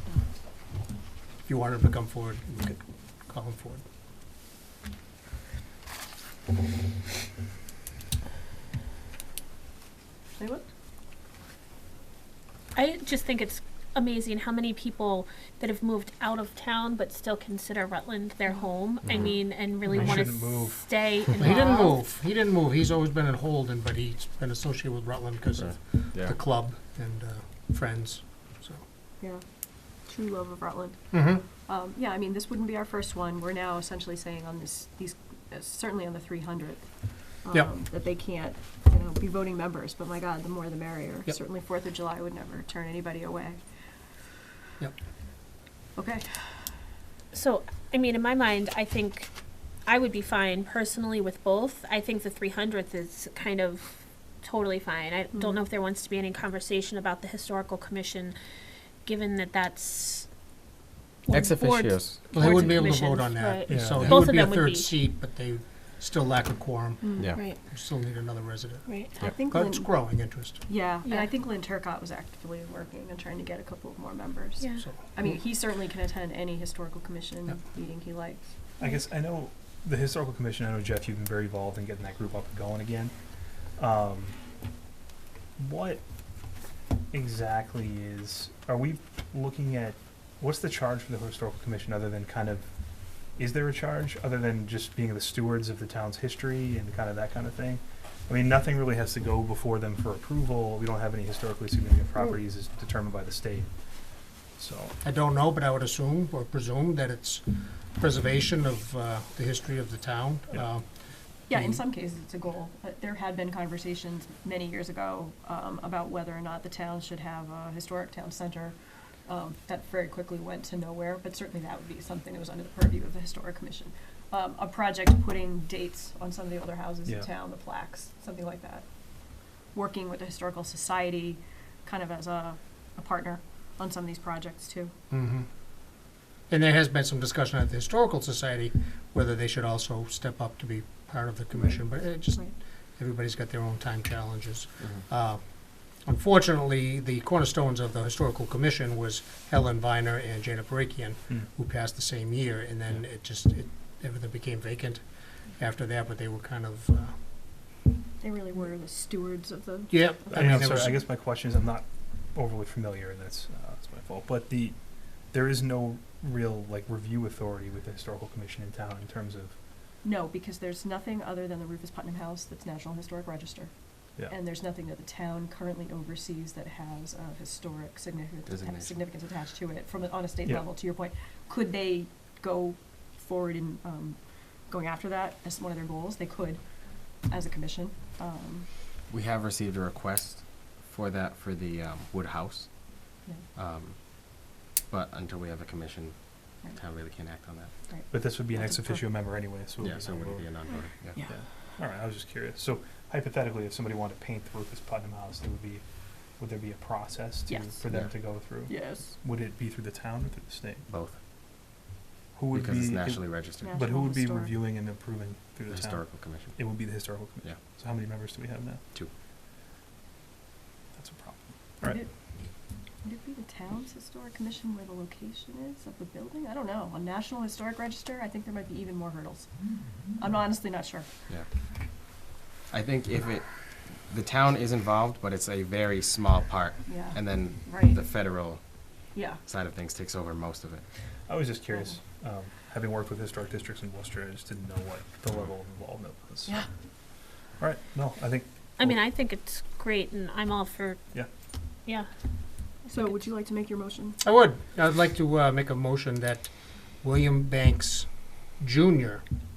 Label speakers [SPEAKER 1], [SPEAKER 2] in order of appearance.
[SPEAKER 1] if you wanted him to come forward, you could call him forward.
[SPEAKER 2] Say what?
[SPEAKER 3] I just think it's amazing how many people that have moved out of town but still consider Rutland their home. I
[SPEAKER 4] Mhm.
[SPEAKER 3] mean, and really
[SPEAKER 1] They
[SPEAKER 3] want to
[SPEAKER 1] shouldn't move.
[SPEAKER 3] stay involved.
[SPEAKER 1] He didn't move. He didn't move. He's always been in Holden, but he's been associated with Rutland because of
[SPEAKER 4] Yeah,
[SPEAKER 1] the club and uh, friends. So.
[SPEAKER 2] Yeah. True love of Rutland.
[SPEAKER 1] Mm-hmm.
[SPEAKER 2] Um, yeah, I mean, this wouldn't be our first one. We're now essentially saying on this, these, uh, certainly on the three hundredth.
[SPEAKER 1] Yep.
[SPEAKER 2] That they can't, you know, be voting members, but my God, the more the merrier.
[SPEAKER 1] Yep.
[SPEAKER 2] Certainly Fourth of July would never turn anybody away.
[SPEAKER 1] Yep.
[SPEAKER 2] Okay,
[SPEAKER 3] So, I mean, in my mind, I think I would be fine personally with both. I think the 300th is kind of totally fine. I don't know if there wants to be any conversation about the historical commission, given that that's
[SPEAKER 4] ex
[SPEAKER 3] boards-
[SPEAKER 4] officios,
[SPEAKER 1] Well, they
[SPEAKER 3] Boards
[SPEAKER 1] wouldn't
[SPEAKER 3] and
[SPEAKER 1] be able to vote
[SPEAKER 3] commissions,
[SPEAKER 1] on that.
[SPEAKER 3] right.
[SPEAKER 1] So
[SPEAKER 4] Yeah.
[SPEAKER 1] he
[SPEAKER 3] Both
[SPEAKER 1] would
[SPEAKER 3] of
[SPEAKER 1] be a
[SPEAKER 3] them would
[SPEAKER 1] third
[SPEAKER 3] be.
[SPEAKER 1] seat, but they still lack a quorum.
[SPEAKER 4] yeah.
[SPEAKER 3] right,
[SPEAKER 1] We Still need another resident.
[SPEAKER 3] right.
[SPEAKER 2] I
[SPEAKER 4] Yep.
[SPEAKER 2] think
[SPEAKER 1] But it's
[SPEAKER 2] Lynn,
[SPEAKER 1] growing interest.
[SPEAKER 2] yeah, and I
[SPEAKER 3] Yeah.
[SPEAKER 2] think Lynn Turcott was actively working and trying to get a couple of more members.
[SPEAKER 3] Yeah.
[SPEAKER 1] So
[SPEAKER 2] I mean, he certainly can attend any historical commission meeting he likes.
[SPEAKER 5] I guess I know the historical commission. I know Jeff, you've been very involved in getting that group up and going again. Um, what exactly is? Are we looking at? What's the charge for the historical commission other than kind of? Is there a charge other than just being the stewards of the town's history and kind of that kind of thing? I mean, nothing really has to go before them for approval. We don't have any historically significant properties as determined by the state. So,
[SPEAKER 1] I don't know, but I would assume or presume that it's preservation of uh, the history of the town.
[SPEAKER 5] Yeah.
[SPEAKER 1] Uh,
[SPEAKER 2] Yeah, in
[SPEAKER 1] Mhm.
[SPEAKER 2] some cases, it's a goal. Uh, There had been conversations many years ago um, about whether or not the town should have a historic town center. Um, That very quickly went to nowhere, but certainly that would be something that was under the purview of the Historic Commission. Um, A project putting dates on some of the older houses in
[SPEAKER 5] Yeah.
[SPEAKER 2] town, the plaques, something like that. Working with the Historical Society, kind of as a, a partner on some of these projects too.
[SPEAKER 1] mhm. And there has been some discussion at the Historical Society whether they should also step up to be part of the commission, but it just,
[SPEAKER 2] Right.
[SPEAKER 1] everybody's got their own time challenges.
[SPEAKER 2] Mm-hmm.
[SPEAKER 4] Mhm.
[SPEAKER 1] Uh, Unfortunately, the cornerstones of the Historical Commission was Helen Viner and Jana Parakian,
[SPEAKER 5] Hmm.
[SPEAKER 1] who passed the same year, and then it just, it, everything became vacant after that, but they were kind of, uh,
[SPEAKER 2] They really were the stewards of the.
[SPEAKER 1] yeah.
[SPEAKER 5] I
[SPEAKER 1] mean,
[SPEAKER 5] mean, I'm
[SPEAKER 1] there
[SPEAKER 5] sorry,
[SPEAKER 1] was-
[SPEAKER 5] I guess my question is, I'm not overly familiar, and that's, uh, that's my fault, but the, there is no real, like, review authority with the historical commission in town in terms of,
[SPEAKER 2] No, because there's nothing other than the Rufus Putnam House that's National Historic Register.
[SPEAKER 5] Yeah.
[SPEAKER 2] And there's nothing that the town currently oversees that has a historic
[SPEAKER 4] Designation.
[SPEAKER 2] significance, significance attached to it from, a- on a state
[SPEAKER 5] Yeah.
[SPEAKER 2] level, to your point. Could they go forward in, um, going after that as one of their goals? They could, as a commission. Um,
[SPEAKER 4] We have received a request for that for the, um, Wood House,
[SPEAKER 2] yeah,
[SPEAKER 4] um, but until we have a commission,
[SPEAKER 2] Right.
[SPEAKER 4] town really can't act on that.
[SPEAKER 2] right.
[SPEAKER 5] but this would be an
[SPEAKER 2] That's
[SPEAKER 5] ex
[SPEAKER 2] a per-
[SPEAKER 5] officio member anyway, so. it would
[SPEAKER 4] Yeah,
[SPEAKER 5] be
[SPEAKER 4] so it would
[SPEAKER 5] non-voting.
[SPEAKER 4] be a non-voting, yeah.
[SPEAKER 2] Yeah.
[SPEAKER 5] All right, I was just curious. So hypothetically, if somebody wanted to paint the Rufus Putnam House, there would be, would there be a process to,
[SPEAKER 2] Yes.
[SPEAKER 5] for them
[SPEAKER 4] Yeah.
[SPEAKER 5] to go through?
[SPEAKER 2] Yes.
[SPEAKER 5] Would it be through the town or through the state?
[SPEAKER 4] Both,
[SPEAKER 5] Who would
[SPEAKER 4] because it's
[SPEAKER 5] be- it-
[SPEAKER 4] nationally registered,
[SPEAKER 2] Yeah.
[SPEAKER 5] But who
[SPEAKER 2] National
[SPEAKER 5] would be
[SPEAKER 2] Historic.
[SPEAKER 5] reviewing and approving
[SPEAKER 4] the
[SPEAKER 5] through the town?
[SPEAKER 4] historical commission.
[SPEAKER 5] It would be the historical commission. So how many members do we have now?
[SPEAKER 4] Two.
[SPEAKER 5] That's a problem.
[SPEAKER 2] Would
[SPEAKER 5] Right.
[SPEAKER 2] it- Would it be the town's historic commission where the location is of the building? I don't know. On National Historic Register, I think there might be even more hurdles. I'm honestly not sure.
[SPEAKER 4] Yeah. I think if it, the town is involved, but it's a very small part.
[SPEAKER 2] Yeah.
[SPEAKER 4] And then
[SPEAKER 2] Right.
[SPEAKER 4] the federal
[SPEAKER 2] Yeah.
[SPEAKER 4] side of things takes over most of it.
[SPEAKER 5] I was just curious, um, having worked with historic districts in Worcester, I just didn't know what the level of involvement was.
[SPEAKER 2] Yeah.
[SPEAKER 5] All right, no, I think,
[SPEAKER 3] I mean, I think it's great, and I'm all for
[SPEAKER 5] Yeah.
[SPEAKER 3] yeah.
[SPEAKER 2] So would you like to make your motion?
[SPEAKER 1] I would. I'd like to uh, make a motion that William Banks Jr.